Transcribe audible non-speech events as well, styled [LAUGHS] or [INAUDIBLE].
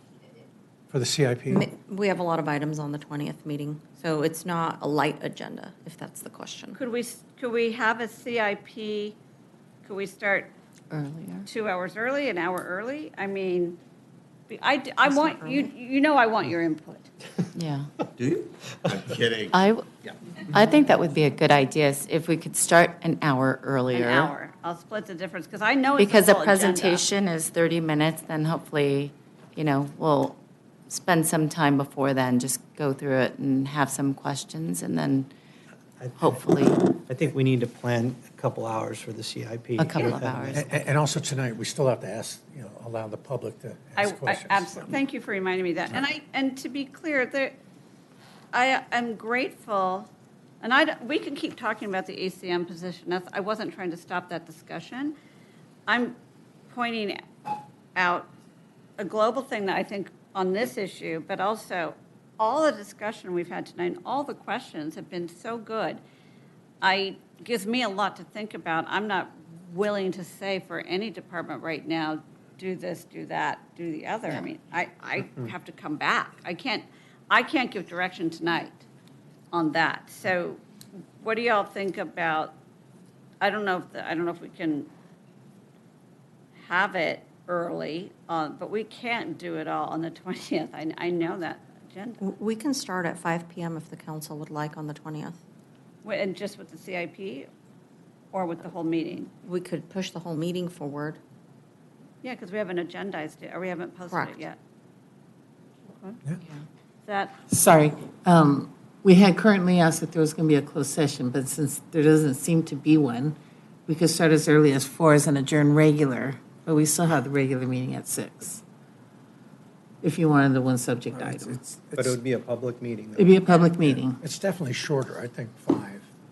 for the CIP? Mi- We have a lot of items on the 20th meeting, so it's not a light agenda, if that's the question. Could we, s- could we have a CIP? Could we start Earlier. two hours early, an hour early? I mean, be- I, d- I want, you, you know I want your input. Yeah, Do you? I'm kidding. I, w- I think that would be a good idea, is if we could start an hour An earlier. hour. I'll split the difference because I know it's a Because the full agenda. presentation is 30 minutes, then hopefully, you know, we'll spend some time before then, just go through it and have some questions, and then I- hopefully, I think we need to plan a couple hours for the CIP. a couple of hours. A- a- And also tonight, we still have to ask, you know, allow the public to I, ask I questions. absolutely, thank you for reminding me of that. And I, and to be clear, there, I am grateful, and I, don't- we can keep talking about the ACM position. That's, I wasn't trying to stop that discussion. I'm pointing out a global thing that I think on this issue, but also all the discussion we've had tonight and all the questions have been so good. I, gives me a lot to think about. I'm not willing to say for any department right now, do this, do that, do the other. I mean, I, I have to come back. I can't, I can't give direction tonight on that. So what do y'all think about, I don't know if, the- I don't know if we can have it early, uh, but we can't do it all on the [LAUGHS] 20th. I, I know that agenda. We can start at 5 PM if the council would like on the 20th. Wait, And just with the CIP or with the whole meeting? We could push the whole meeting forward. Yeah, because we haven't agendized it, or we haven't posted it Correct. yet. Okay. Yeah. That, Sorry, um, we had currently asked if there was going to be a closed session, but since there doesn't seem to be one, we could start as early as four as an adjourn regular, but we still have the regular meeting at six. If you wanted the one subject item. It's- But it It's would be a public meeting. though. It'd be a public meeting. it's definitely shorter, I think, five.